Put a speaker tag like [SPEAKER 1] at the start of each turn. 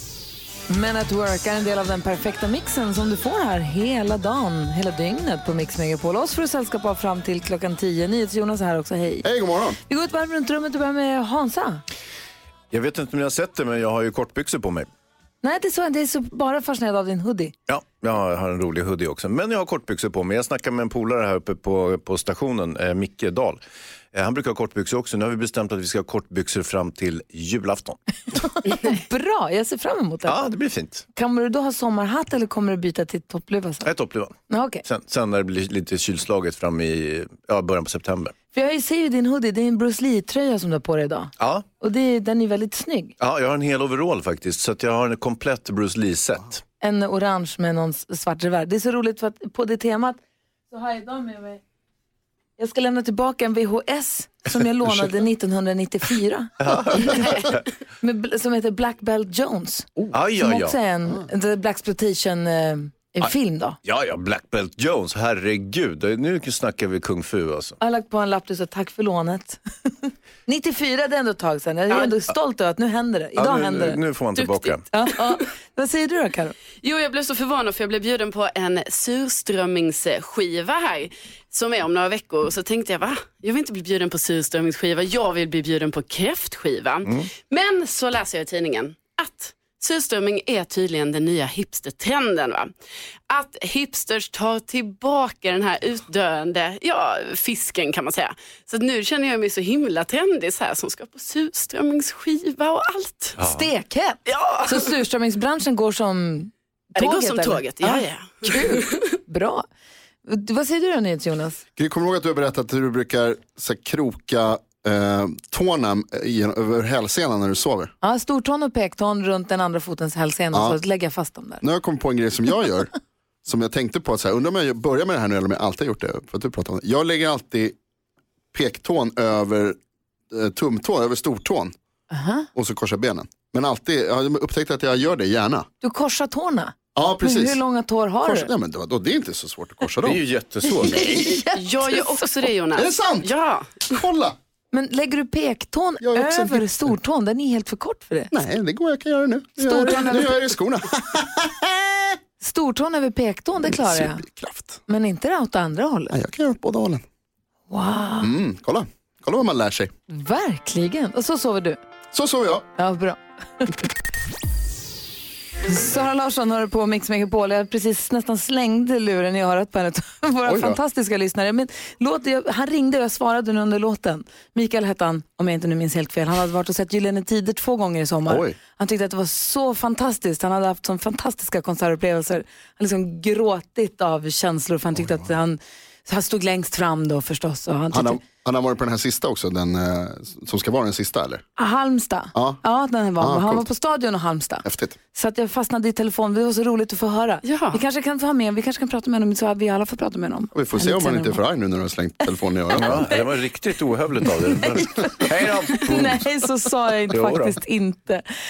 [SPEAKER 1] Men at Work är en del av den perfekta mixen som du får här hela dagen, hela dygnet på Mix Megapol. Oss får du sällskap av fram till klockan 10. NyhetsJonas är här också, hej.
[SPEAKER 2] Hej, god morgon.
[SPEAKER 1] Vi går ett varv runt rummet och börjar med Hansa.
[SPEAKER 3] Jag vet inte om ni har sett det, men jag har ju kortbyxor på mig.
[SPEAKER 1] Nej, det är, så, det är så bara fascinerad av din hoodie.
[SPEAKER 3] Ja, jag har en rolig hoodie också. Men jag har kortbyxor på mig. Jag snackade med en polare här uppe på, på stationen, eh, Micke Dahl. Eh, han brukar ha kortbyxor också. Nu har vi bestämt att vi ska ha kortbyxor fram till julafton.
[SPEAKER 1] Bra, jag ser fram emot det.
[SPEAKER 3] Ja, det blir fint.
[SPEAKER 1] Kommer du då ha sommarhatt eller kommer du byta till toppluva sen?
[SPEAKER 3] Jag är toppluvan.
[SPEAKER 1] Ja, Okej.
[SPEAKER 3] Sen, sen när det blir lite kylslaget fram i ja, början på september.
[SPEAKER 1] För jag ser ju din hoodie, det är en Bruce Lee-tröja som du har på dig idag.
[SPEAKER 3] Ja,
[SPEAKER 1] Och det, är- den är väldigt snygg.
[SPEAKER 3] ja jag har en hel overall faktiskt. Så att jag har en komplett Bruce Lee-set.
[SPEAKER 1] En orange med någon s- svart revär. Det är så roligt för att på det temat så har jag idag med mig jag ska lämna tillbaka en VHS som jag lånade 1994. Med, bl- som heter Black Belt Jones.
[SPEAKER 3] Aj,
[SPEAKER 1] Som
[SPEAKER 3] ja,
[SPEAKER 1] också
[SPEAKER 3] ja.
[SPEAKER 1] är en, en Black Exploitation eh, en film då.
[SPEAKER 3] Ja, ja, Black Belt Jones, herregud. Nu snackar vi kung fu alltså.
[SPEAKER 1] Jag har lagt på en lapp där det står tack för lånet. 94, det är ändå ett tag sedan. Jag är ändå stolt över att nu händer det. Idag
[SPEAKER 3] Ja, nu,
[SPEAKER 1] händer det.
[SPEAKER 3] nu får man tillbaka.
[SPEAKER 1] Ja, ja. Vad säger du då Karo?
[SPEAKER 4] Jo, jag blev så förvånad för jag blev bjuden på en surströmmingsskiva här som är om några veckor. Så tänkte jag, va? Jag vill inte bli bjuden på surströmmingsskiva, jag vill bli bjuden på kräftskiva. Men så läser jag i tidningen att surströmming är tydligen den nya hipstertrenden. Va? Att hipsters tar tillbaka den här utdöende ja, fisken kan man säga. Så att nu känner jag mig så himla trendig så här som ska på surströmmingsskiva och allt.
[SPEAKER 1] Stekhet!
[SPEAKER 4] Ja,
[SPEAKER 1] Så surströmmingsbranschen går som
[SPEAKER 4] det
[SPEAKER 1] tåget?
[SPEAKER 4] går som
[SPEAKER 1] eller?
[SPEAKER 4] tåget. Ja, ja.
[SPEAKER 1] Kul, bra. Du- Vad säger du då Nyhets, Jonas?
[SPEAKER 2] Gry, kommer du ihåg att du har berättat att du brukar så här, kroka eh, tårna i, över hälsenan när du sover?
[SPEAKER 1] Ja, stortån och pektån runt den andra fotens hälsena
[SPEAKER 2] Ja.
[SPEAKER 1] och så lägger jag fast dem där.
[SPEAKER 2] Nu har jag kommit på en grej som jag gör. som jag tänkte på, att så här, undrar om jag börjar med det här nu eller om jag alltid har gjort det. För att du pratar om det. Jag lägger alltid pektån över eh, tumtån, över stortån. Och så korsar benen. Men alltid, jag har upptäckt att jag gör det gärna.
[SPEAKER 1] Du korsar tårna.
[SPEAKER 2] Ja,
[SPEAKER 1] Men
[SPEAKER 2] precis.
[SPEAKER 1] hur långa tår har
[SPEAKER 2] Kors,
[SPEAKER 1] du?
[SPEAKER 2] nej, men det, vadå, det är inte så svårt att korsa
[SPEAKER 3] Det är
[SPEAKER 2] dem.
[SPEAKER 3] ju jättesvårt.
[SPEAKER 4] Jag gör också det Jonas.
[SPEAKER 2] Är det sant?
[SPEAKER 4] Ja.
[SPEAKER 2] Kolla!
[SPEAKER 1] Men lägger du pektån
[SPEAKER 2] Jag är också en
[SPEAKER 1] över
[SPEAKER 2] hipster.
[SPEAKER 1] stortån? Den är helt för kort för det.
[SPEAKER 2] Nej, det går, jag kan göra det nu. Nu gör jag det-
[SPEAKER 1] Stortån
[SPEAKER 2] nu gör jag det i skorna.
[SPEAKER 1] Stortån över pektån, det klarar jag.
[SPEAKER 2] Kraft.
[SPEAKER 1] Men inte det åt andra hållet.
[SPEAKER 2] Nej, jag kan göra åt båda hållen.
[SPEAKER 1] Wow,
[SPEAKER 2] Mm, kolla. kolla vad man lär sig.
[SPEAKER 1] verkligen. Och så sover du.
[SPEAKER 2] Så sover jag.
[SPEAKER 1] Ja, bra. Sara Larsson hör på Mix Megapol. Jag precis nästan slängde luren i örat på en av våra
[SPEAKER 2] Oj då.
[SPEAKER 1] fantastiska lyssnare. Men låt, jag, han ringde och jag svarade nu under låten. Mikael hette han, om jag inte nu minns helt fel. Han hade varit och sett Gyllene Tider två gånger i sommar.
[SPEAKER 2] Oj.
[SPEAKER 1] Han tyckte att det var så fantastiskt. Han hade haft så fantastiska konsertupplevelser. Han liksom gråtit av känslor för han tyckte att han, han stod längst fram då förstås. Och han tyckte,
[SPEAKER 2] Han har, han har varit på den här sista också, den eh, som ska vara den sista eller?
[SPEAKER 1] Halmstad.
[SPEAKER 2] Ja.
[SPEAKER 1] ja den var.
[SPEAKER 2] Ah,
[SPEAKER 1] han var
[SPEAKER 2] coolt.
[SPEAKER 1] på stadion och Halmstad.
[SPEAKER 2] Häftigt.
[SPEAKER 1] Så att jag fastnade i telefon. Det var så roligt att få höra.
[SPEAKER 4] Ja.
[SPEAKER 1] Vi kanske kan få ha med, vi kanske kan prata med honom så att vi alla får prata med honom.
[SPEAKER 2] Vi får se om han inte är för arg nu när du har slängt telefonen i öronen.
[SPEAKER 3] Ja, det var riktigt ohövligt av dig. Hej då!
[SPEAKER 1] Nej, så sa jag inte,
[SPEAKER 3] Jo då.
[SPEAKER 1] faktiskt inte.